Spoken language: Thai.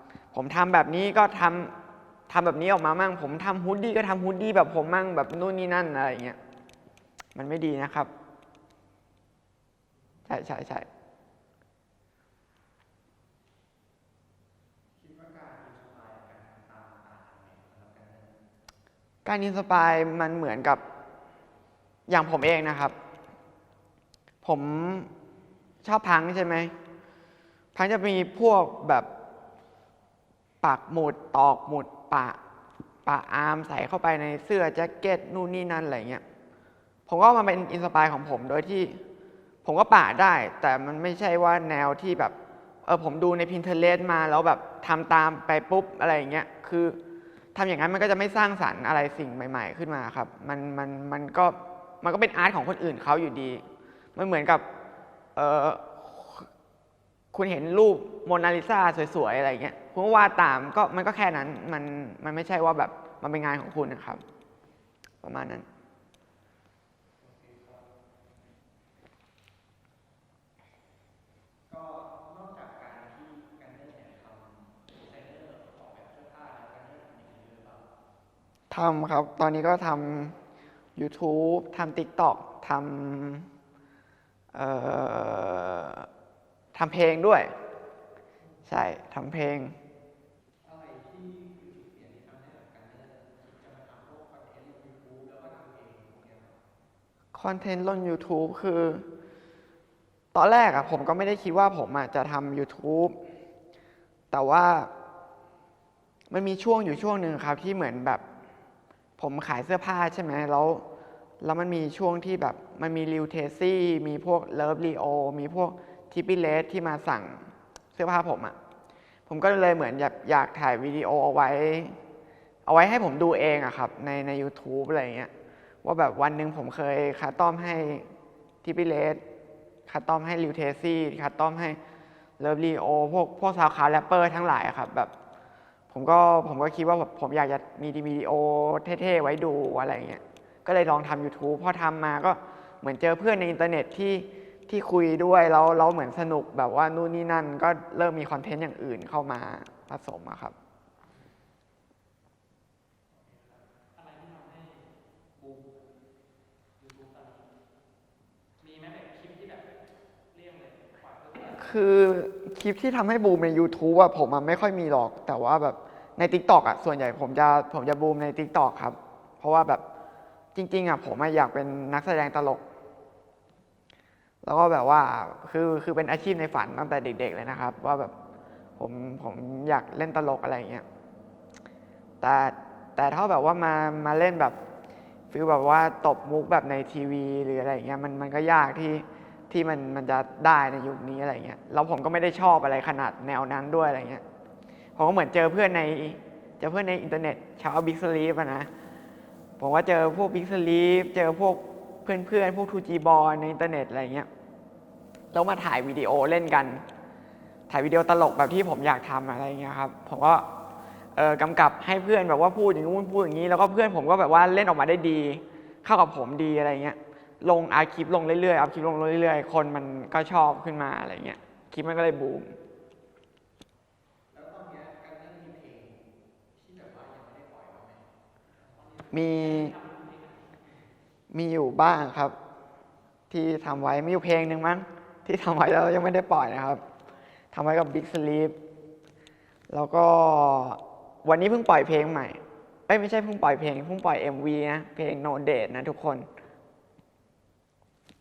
ผมทำแบบนี้ก็ทำทำแบบนี้ออกมามั่ง ผมทำฮูดดี้ก็ทำฮูดดี้แบบผมมั่งแบบนู่นนี่นั่นอะไรเงี้ยมันไม่ดีนะครับ ช่ใช่ใช่การอินสปายมันไหมสำหรับกันเนอร์การอินสปายมันเหมือนกับอย่างผมเองนะครับ ผมชอบพังใช่ไหม พังจะมีพวกแบบปักหมุดตอกหมุดปะปะอาร์มใส่เข้าไปในเสื้อแจ็คเก็ตนู่นนี่นั่นอะไรเงี้ย ผมก็มาเป็นอินสปายของผมโดยที่ ผมก็ปะได้ แต่มันไม่ใช่ว่าแนวที่แบบเออผมดูใน Pinterest มาแล้วแบบทำตามไปปุ๊บอะไรอย่างเงี้ยคือทำอย่างนั้นมันก็จะไม่สร้างสรรค์อะไรสิ่งใหม่ ๆ ขึ้นมาครับ มันมันมันก็มันก็เป็นอาร์ตของคนอื่นเขาอยู่ดี มันเหมือนกับเออคุณเห็นรูปโมนาลิซาสวยๆ อะไรอย่างเงี้ยคุณก็วาดตามก็มันก็แค่นั้นมันมันไม่ใช่ว่าแบบมันเป็นงานของคุณนะครับ ประมาณนั้น ก็นอกจากการที่กันเนอร์เนี่ยทำดีไซเนอร์ออกแบบเสื้อผ้าแล้วกันเนอร์ทำอย่างอื่นด้วยหรือเปล่า ทำครับ ตอนนี้ก็ทำ YouTube ทำ TikTok ทำเอ่อทำเพลงด้วย ใช่ทำเพลงคอนเทนต์ลงยูทูบแล้วก็ทำเองพวกเนี้ยครับคอนเทนต์ลง YouTube คือ ตอนแรกอะผมก็ไม่ได้คิดว่าผมอะจะทำ YouTube แต่ว่ามันมีช่วงอยู่ช่วงหนึ่งครับที่เหมือนแบบ ผมขายเสื้อผ้าใช่ไหมแล้วแล้วมันมีช่วงที่แบบมันมีริวเทซี่มีพวกเลิฟลีโอมีพวกทิปปี้เลสที่มาสั่งเสื้อผ้าผมอะผมก็เลยเหมือนอยากอยากถ่ายวิดีโอเอาไว้ เอาไว้ให้ผมดูเองอะครับ ในใน u t u b e อะไรเงี้ยว่าแบบวันหนึ่งผมเคยคัสตอมให้ทิปิเลสคัสตอมให้ลิวเทซี่คัสตอมให้เลิฟลีโอพวกพวกซาวคาแรปเปอร์ทั้งหลายอะครับแบบ ผมก็ผมก็คิดว่าแบบผมอยากจะมีวิดีโอเท่ๆไว้ดูอะไรเงี้ยก็เลยลองทำ YouTube พอทำมาก็เหมือนเจอเพื่อนในอินเทอร์เน็ตที่ที่คุยด้วยแล้วเราเหมือนสนุกแบบว่านู่นนี่นั่นก็เริ่มมีคอนเทนต์อย่างอื่นเข้ามาผสมอะครับอะไรที่ทำให้บูมยูทูบตอนนี้มีไหมแบบคลิปที่แบบเลี่ยงเลยปล่อยเพื่อ คลิปที่ทำให้บูมใน YouTube อะผมอะไม่ค่อยมีหรอก แต่ว่าแบบใน Tik t o อกอะส่วนใหญ่ผมจะผมจะบูมใน Tik t o อกครับ เพราะว่าแบบจริง ๆอะผมอะอยากเป็นนักแสดงตลก แล้วก็แบบว่าคือคือเป็นอาชีพในฝันตั้งแต่เด็ก ๆ เลยนะครับ ว่าแบบผมผมอยากเล่นตลกอะไรอย่างเงี้ยแต่แต่ถ้าแบบว่ามามาเล่นแบบฟิลแบบว่าตบมุกแบบในทีวี หรืออะไรอย่างเงี้ยมันมันก็ยากที่ ที่มันมันจะได้ในยุคนี้อะไรเงี้ยแล้วผมก็ไม่ได้ชอบอะไรขนาดแนวนั้นด้วยอะไรเงี้ยผมก็เหมือนเจอเพื่อนในเจอเพื่อนในอินเทอร์เน็ตชาวบิ๊กสลีฟนะผมว่าเจอพวกบิ๊กสลีฟเจอพวกเพื่อนเพื่อนพวกทูจีบอลในอินเทอร์เน็ตอะไรเงี้ยแล้วมาถ่ายวิดีโอเล่นกัน ถ่ายวิดีโอตลกแบบที่ผมอยากทำอะไรเงี้ยครับผมก็เออกำกับให้เพื่อนแบบว่าพูดอย่างนู้นพูดอย่างนี้ แล้วก็เพื่อนผมก็แบบว่าเล่นออกมาได้ดี เข้ากับผมดีอะไรเงี้ย ลงอาคลิปลงเรื่อยๆอัพคลิปลงเรื่อยๆ คนมันก็ชอบขึ้นมาอะไรเงี้ยคลิปมันก็เลยบูมแล้วตอนเนี้ยการเล่นมีเพลงที่แบบว่ายังไม่ได้ปล่อยมาไหมมีมีอยู่บ้างครับ ที่ทำไว้มีอยู่เพลงหนึ่งมั้งที่ทำไว้แล้วยังไม่ได้ปล่อยนะครับทำไว้กับ Big Sleep แล้วก็วันนี้เพิ่งปล่อยเพลงใหม่เอ้ยไม่ใช่เพิ่งปล่อยเพลงเพิ่งปล่อย MV นะเพลง No Date นะทุกคน